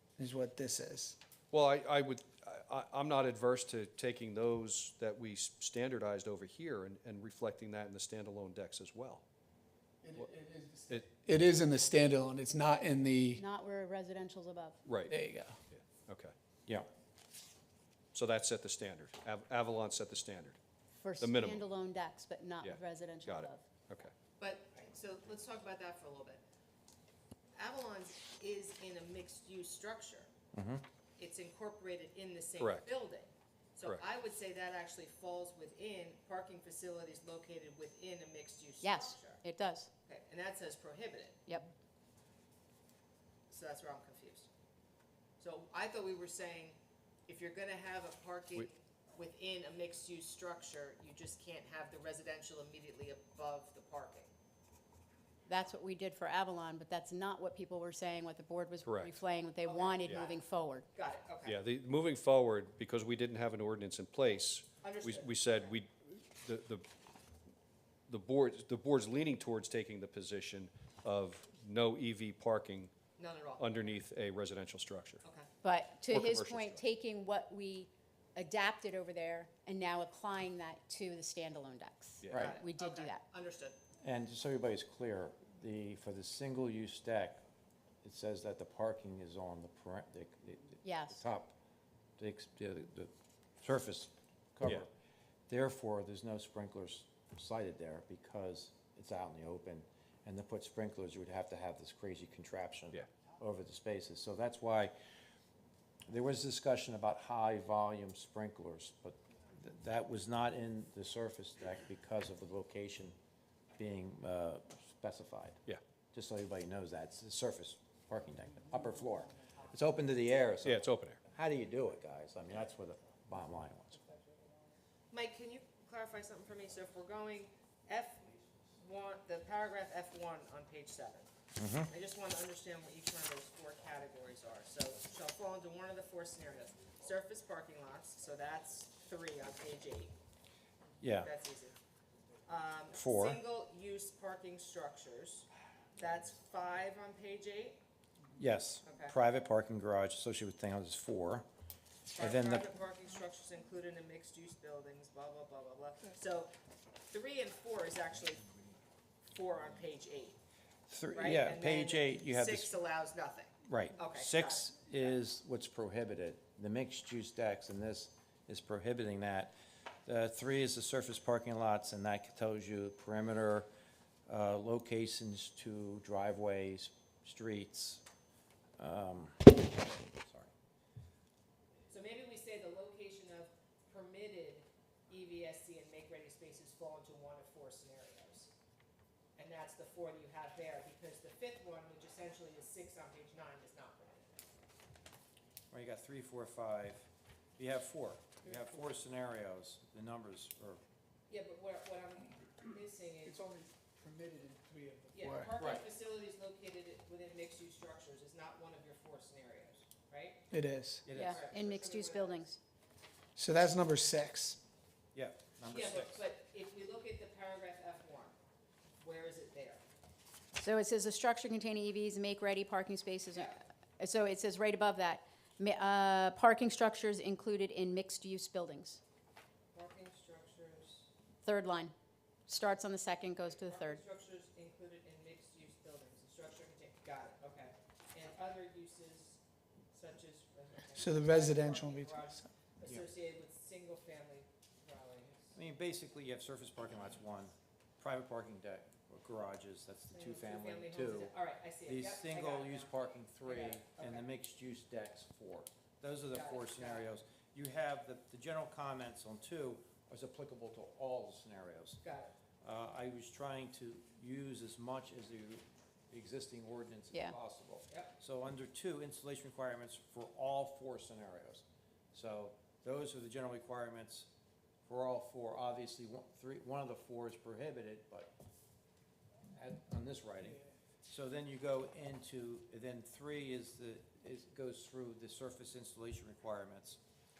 is what this is. Well, I, I would, I- I, I'm not adverse to taking those that we s- standardized over here and, and reflecting that in the standalone decks as well. It, It is in the standalone, it's not in the, Not where residential's above. right, there you go. okay. Yeah. So that set the standard. Av- Avalon set the standard. For The minimum. standalone decks, but not Yeah, residential Got it. above. Okay. But, so let's talk about that for a little bit. Avalon's is in a mixed-use structure. It's incorporated in the same Mm-hmm. Correct. building. So Correct. I would say that actually falls within parking facilities located within a mixed-use structure. Yes, it does. Okay, and that says prohibited, Yep. so that's where I'm confused. So I thought we were saying, if you're gonna have a parking Wait. within a mixed-use structure, you just can't have the residential immediately above the parking. That's what we did for Avalon, but that's not what people were saying, what the board was Correct. replaying, what they wanted Yeah. moving forward. Got it, okay. Yeah, the, moving forward, because we didn't have an ordinance in place, we, Understood. we said we, the, the, the board, the board's leaning towards taking the position of no EV parking None at all, underneath a residential structure. okay. But to Or his commercial point, taking what we adapted over there and now applying that to the standalone decks. Yeah. Right. Got it. We did do Okay, that. Understood. And just so everybody's clear, the, for the single-use deck, it says that the parking is on the parent, the, the- the Yes. top, the, ex- the, the surface cover. Yeah. Therefore, there's no sprinklers sited there because it's out in the open. And to put sprinklers, you would have to have this crazy contraption Yeah. over the spaces. So that's why there was discussion about high-volume sprinklers, but th- that was not in the surface deck because of the location being uh, specified. Yeah. Just so everybody knows that, it's the surface parking deck, the upper floor. It's open to the air, so. Yeah, it's open air. How do you do it, guys? I mean, that's where the bottom line was. Mike, can you clarify something for me? So if we're going F one, the paragraph F one on page seven. I just want to understand what each one of those four categories are. So shall fall into one of the four scenarios. Surface parking lots, so that's three on page eight. Yeah, That's easy. Um, Four. Single-use parking structures, that's five on page eight. yes. Okay. Private parking garage associated with townhouses, four. Are And then the, private parking structures included in mixed-use buildings, blah, blah, blah, blah, blah. So three and four is actually four on page eight, three- right? yeah, And page then eight, you have this. Six allows nothing. Right. Okay, got Six is what's prohibited, the mixed-use decks, and this is prohibiting that. Uh, three is the surface parking lots, and that tells you perimeter, uh, locations to driveways, streets. Um, sorry. So maybe we say the location of permitted E EVSC and make-ready spaces fall into one of four scenarios. And that's the four that you have there, because the fifth one, which essentially is six on page nine, is not permitted. Well, you got three, four, five, you have four, you have four scenarios, the numbers are, Yeah, but what, what I'm missing is. It's only permitted in three of the Yeah, four. parking Right. facilities located i- within mixed-use structures is not one of your four scenarios, right? It is. it Yeah, is, in mixed-use buildings. So that's number six. yeah, number Yeah, six. but, but if we look at the paragraph F one, where is it there? So it says a structure containing E EVs, make-ready parking spaces, uh, so it says right above that, ma- uh, parking structures included in mixed-use buildings. Parking structures, Third line, starts on the second, goes to the third. parking structures included in mixed-use buildings, the structure contain, got it, okay. And other uses such as. So the residential will be, Garage Associated with single-family dwellings. I mean, basically, you have surface parking lots, one, private parking deck, or garages, that's the and two-family, homes is- two. All right, I see it, These yep, I got it single-use now. parking, three, it, and the okay. mixed-use decks, four. Those are the Got it, four got it. scenarios. You have, the, the general comments on two is applicable to all scenarios. Got it. Uh, I was trying to use as much as the existing ordinance Yeah. as possible. Yep. So under two, installation requirements for all four scenarios. So those are the general requirements for all four. Obviously, one, three, one of the four is prohibited, but at, on this writing. So then you go into, then three is the, is, goes through the surface installation requirements.